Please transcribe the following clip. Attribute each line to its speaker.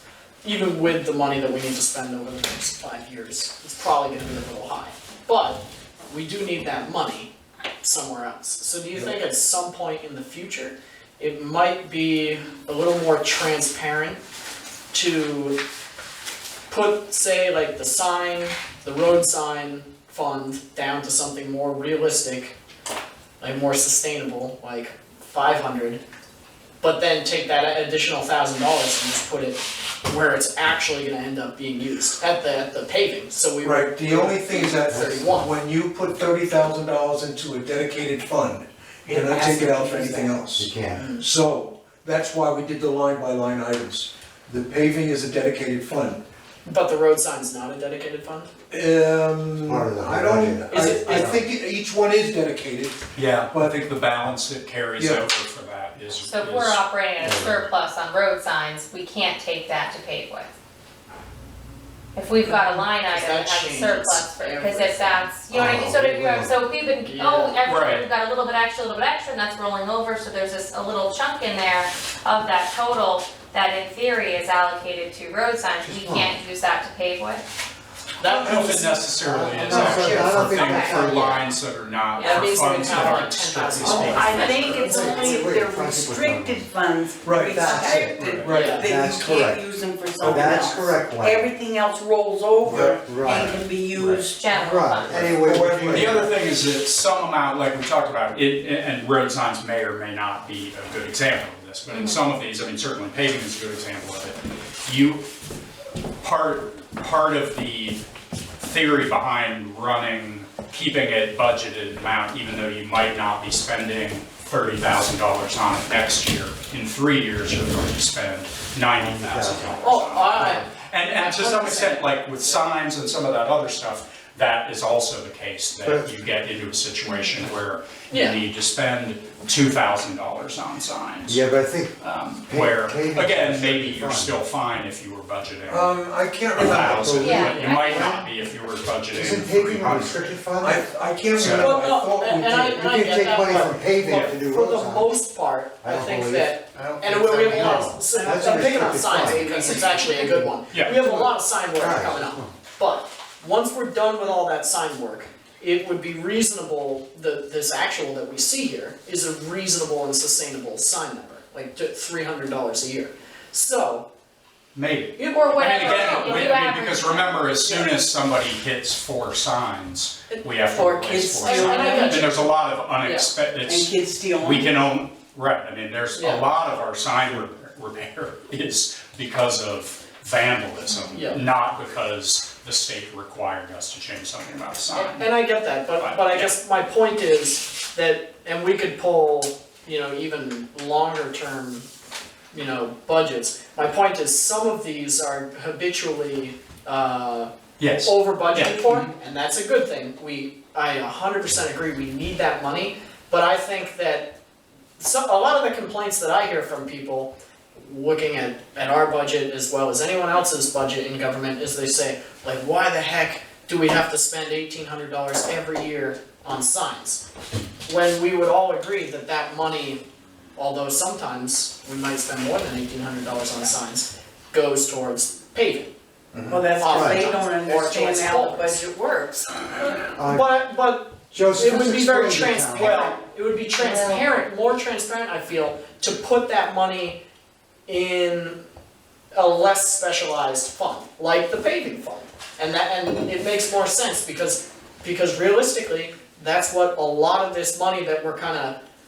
Speaker 1: even with the money that we need to spend over the next five years, it's probably gonna be a little high. But we do need that money somewhere else. So do you think at some point in the future, it might be a little more transparent to put, say, like the sign, the road sign fund down to something more realistic, like more sustainable, like five hundred, but then take that additional thousand dollars and just put it where it's actually gonna end up being used, at the, at the paving, so we.
Speaker 2: Right, the only thing is that
Speaker 1: 31.
Speaker 2: when you put thirty thousand dollars into a dedicated fund, you're not taking out for anything
Speaker 3: You
Speaker 2: else.
Speaker 3: can't.
Speaker 2: So, that's why we did the line by line items. The paving is a dedicated fund.
Speaker 1: But the road sign's not a dedicated fund?
Speaker 2: Um,
Speaker 3: Part of the
Speaker 2: I don't,
Speaker 3: budget.
Speaker 1: Is it-
Speaker 2: I, I think each one is dedicated,
Speaker 4: Yeah, I
Speaker 2: But-
Speaker 4: think the balance that carries
Speaker 2: Yeah.
Speaker 4: over for that is, is,
Speaker 5: So if we're operating at a surplus on road signs, we can't take that to pave with. If we've got a line
Speaker 1: Because
Speaker 5: item that
Speaker 1: that
Speaker 5: has a surplus, for-
Speaker 1: changes
Speaker 5: because if that's, you know what I mean, so if you're, so if we've been, oh,
Speaker 1: Yeah.
Speaker 5: every,
Speaker 4: Right.
Speaker 5: we've got a little bit extra, a little bit extra, and that's rolling over, so there's this, a little chunk in there of that total that in theory is allocated to road signs, we can't use that to pave with.
Speaker 4: I don't know
Speaker 1: That
Speaker 4: if it
Speaker 1: means,
Speaker 4: necessarily is
Speaker 3: I'm not
Speaker 4: actually
Speaker 3: sure. I don't
Speaker 4: for
Speaker 3: think
Speaker 4: things,
Speaker 5: that's-
Speaker 4: for lines that are not,
Speaker 1: Yeah, it
Speaker 4: for
Speaker 1: means we
Speaker 4: funds
Speaker 1: have
Speaker 4: that
Speaker 1: like
Speaker 4: aren't strictly
Speaker 1: 10,000.
Speaker 3: Oh,
Speaker 4: speaking.
Speaker 6: I think it's
Speaker 3: Wait,
Speaker 6: only if
Speaker 3: wait,
Speaker 6: they're
Speaker 3: Frank was
Speaker 6: restricted funds,
Speaker 2: Right,
Speaker 3: that's it,
Speaker 6: restricted,
Speaker 2: right.
Speaker 1: Yeah.
Speaker 6: then you
Speaker 3: That's correct.
Speaker 6: can't use them for
Speaker 3: Oh,
Speaker 6: something
Speaker 3: that's
Speaker 6: else.
Speaker 3: correct, Wayne.
Speaker 6: Everything else rolls over
Speaker 3: Right.
Speaker 6: and can be used.
Speaker 5: General
Speaker 3: Right,
Speaker 5: fund.
Speaker 3: anyway.
Speaker 2: Or if you-
Speaker 4: The other thing is that some amount, like we talked about, it, and road signs may or may not be a good example of this, but in some of these, I mean, certainly paving is a good example of it. You, part, part of the theory behind running, keeping it budgeted amount, even though you might not be spending thirty thousand dollars on it next year, in three years, you're going to spend ninety thousand dollars
Speaker 1: oh, I,
Speaker 4: and, and to some extent, like with signs and some of that other stuff, that is also the case, that you get into a situation where you
Speaker 1: Yeah.
Speaker 4: need to spend two thousand dollars on signs.
Speaker 3: Yeah, but I think,
Speaker 4: Um,
Speaker 3: Pa-
Speaker 4: where,
Speaker 3: paving
Speaker 4: again,
Speaker 3: is
Speaker 4: maybe
Speaker 3: pretty
Speaker 4: you're
Speaker 3: fine.
Speaker 4: still fine if you were budgeting
Speaker 2: um, I can't
Speaker 4: a thousand,
Speaker 2: remember.
Speaker 5: Yeah.
Speaker 4: but you might not be if you were budgeting
Speaker 3: isn't
Speaker 4: three
Speaker 3: paving a
Speaker 4: hundred.
Speaker 3: restricted fund?
Speaker 2: I, I can't
Speaker 4: So-
Speaker 2: remember, I
Speaker 1: Well, no,
Speaker 2: thought we
Speaker 1: and- and I-
Speaker 2: did.
Speaker 3: You
Speaker 1: and
Speaker 3: can take
Speaker 1: get
Speaker 3: money
Speaker 1: that,
Speaker 3: from paving to do
Speaker 1: for
Speaker 3: roads
Speaker 1: the
Speaker 3: on.
Speaker 1: most part,
Speaker 3: I
Speaker 1: I
Speaker 3: don't
Speaker 1: think
Speaker 3: believe-
Speaker 1: that,
Speaker 3: I don't
Speaker 1: and
Speaker 3: think
Speaker 1: we we have
Speaker 3: so,
Speaker 1: a lot,
Speaker 3: no.
Speaker 1: of s-
Speaker 3: That's
Speaker 1: I'm picking on
Speaker 3: restricted
Speaker 1: signs
Speaker 3: fund.
Speaker 1: because it's actually a good one.
Speaker 4: Yeah.
Speaker 1: We have a lot of sign work
Speaker 3: Alright.
Speaker 1: coming up, but once we're done with all that sign work, it would be reasonable, the, this actual that we see here is a reasonable and sustainable sign number, like three hundred dollars a year. So,
Speaker 4: Maybe.
Speaker 1: it,
Speaker 5: Or
Speaker 4: I mean,
Speaker 5: whatever,
Speaker 4: again,
Speaker 5: if
Speaker 4: we-
Speaker 5: you
Speaker 4: I mean,
Speaker 5: average-
Speaker 4: because remember, as soon as somebody hits four signs, we have to
Speaker 6: Or
Speaker 4: replace
Speaker 6: kids
Speaker 4: four
Speaker 1: steal
Speaker 4: signs.
Speaker 1: them.
Speaker 4: And there's a lot of unexpected,
Speaker 6: And kids steal them.
Speaker 4: We can own, right, I mean, there's
Speaker 1: Yeah.
Speaker 4: a lot of our sign re- repair is because of
Speaker 1: Yeah.
Speaker 4: vandalism, not because the state required us to change something about the sign.
Speaker 1: And I get that, but,
Speaker 4: Right.
Speaker 1: but I guess my point is that, and we could pull, you know, even longer term, you know, budgets. My point is, some of these are habitually, uh,
Speaker 4: Yes,
Speaker 1: over budgeted
Speaker 4: Yeah.
Speaker 1: for, and that's a good thing. We, I a hundred percent agree, we need that money, but I think that some, a lot of the complaints that I hear from people, looking at, at our budget as well as anyone else's budget in government, is they say, like, why the heck do we have to spend eighteen hundred dollars every year on signs? When we would all agree that that money, although sometimes we might spend more than eighteen hundred dollars on signs, goes towards paving.
Speaker 6: Well, that's because they
Speaker 1: Oftentimes,
Speaker 6: don't
Speaker 1: or
Speaker 6: understand
Speaker 1: it's
Speaker 6: how the
Speaker 1: always.
Speaker 6: budget works.
Speaker 3: Uh,
Speaker 1: But but
Speaker 3: Joseph,
Speaker 1: it would be very
Speaker 3: explain the town.
Speaker 1: transparent, it would be transparent, more transparent, I feel, to put that money in a less specialized fund, like the paving fund. And that, and it makes more sense because, because realistically, that's what a lot of this money that we're kinda,